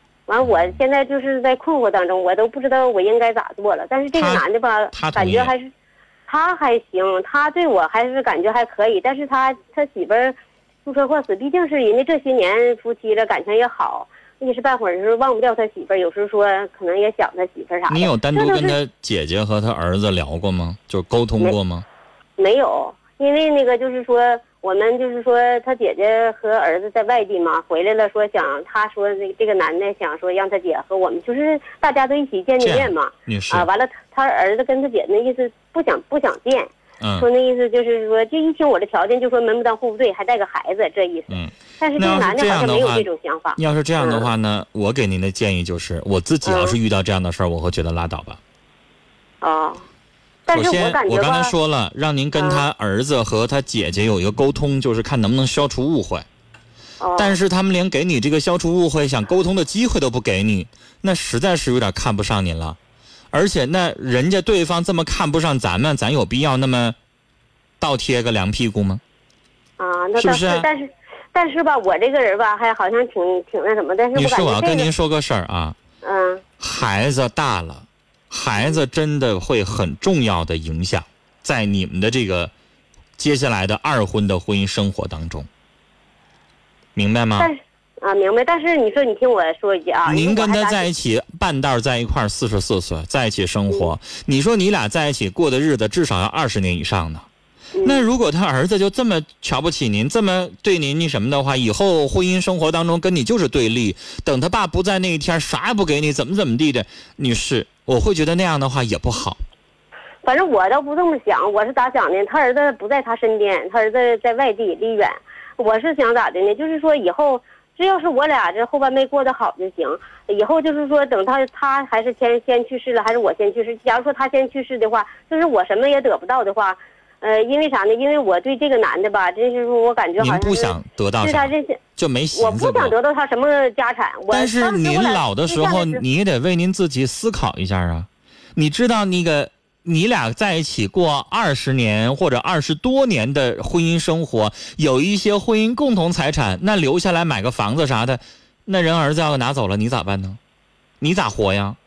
完，我现在就是在困惑当中，我都不知道我应该咋做了。但是这个他男的吧他，同感意觉还是，他还行，他对我还是感觉还可以。但是他他媳妇儿出车祸死，毕竟是人家这些年夫妻了，感情也好，一时半会儿是忘不掉他媳妇儿，有时候说可能也想他媳妇儿啥的。你有单独这就是跟他姐姐和他儿子聊过吗？就沟通没过吗？没有，因为那个就是说，我们就是说，他姐姐和儿子在外地嘛，回来了，说想他说这这个男的想说让他姐和我们，就是大家都一起见这见样面嘛。女士，啊，完了，他他儿子跟他姐那意思不想不想见，嗯说那意思就是说，就一听我的条件就说门不当户不对，还带个孩子这意思。嗯。但是这个那要男是的这好样像的没有话这种想法。要是这样的话呢，我给您的建议就是，我自己要是遇到这样的事儿，我会觉得拉倒吧。哦，但是首先，感我觉刚才吧，说了，让您跟他儿子和他姐姐有一个沟通，就是看能不能消除误会。哦，但是他们连给你这个消除误会、想沟通的机会都不给你，那实在是有点看不上您了。而且，那人家对方这么看不上咱们，咱有必要那么倒贴个凉屁股吗？啊，那是倒不是啊但是但是吧，我这个人吧，还好像挺挺那什么，但是女我士，我感要觉跟这您个，说个事儿啊。嗯孩子大了，孩子真的会很重要的影响在你们的这个接下来的二婚的婚姻生活当中，明白吗但？是啊，明白。但是你说，你听我说一句啊，您跟他在一一起半道儿在一块儿四十嗯四岁，在一起生活，你说你俩在一起过的日子至少要二十年以上呢。嗯那如果他儿子就这么瞧不起您，这么对您那什么的话，以后婚姻生活当中跟你就是对立。等他爸不在那一天，啥也不给你，怎么怎么地的，女士，我会觉得那样的话也不好。反正我倒不这么想，我是咋想的？他儿子不在他身边，他儿子在外地离远。我是想咋的呢？就是说以后，只要是我俩这后半辈过得好就行。以后就是说，等他他还是先先去世了，还是我先去世？假如说他先去世的话，就是我什么也得不到的话，呃，因为啥呢？因为我对这个男的吧，真是说我感觉好您像不是想得到对他啥，这些，就没我寻思不过。想得到他什么家产。我但是当时您我俩老的时候，对象你也得为您自己思考一下啊。你知道那个你俩在一起过二十年或者二十多年的婚姻生活，有一些婚姻共同财产，那留下来买个房子啥的，那人儿子要拿走了，你咋办呢？你咋活呀？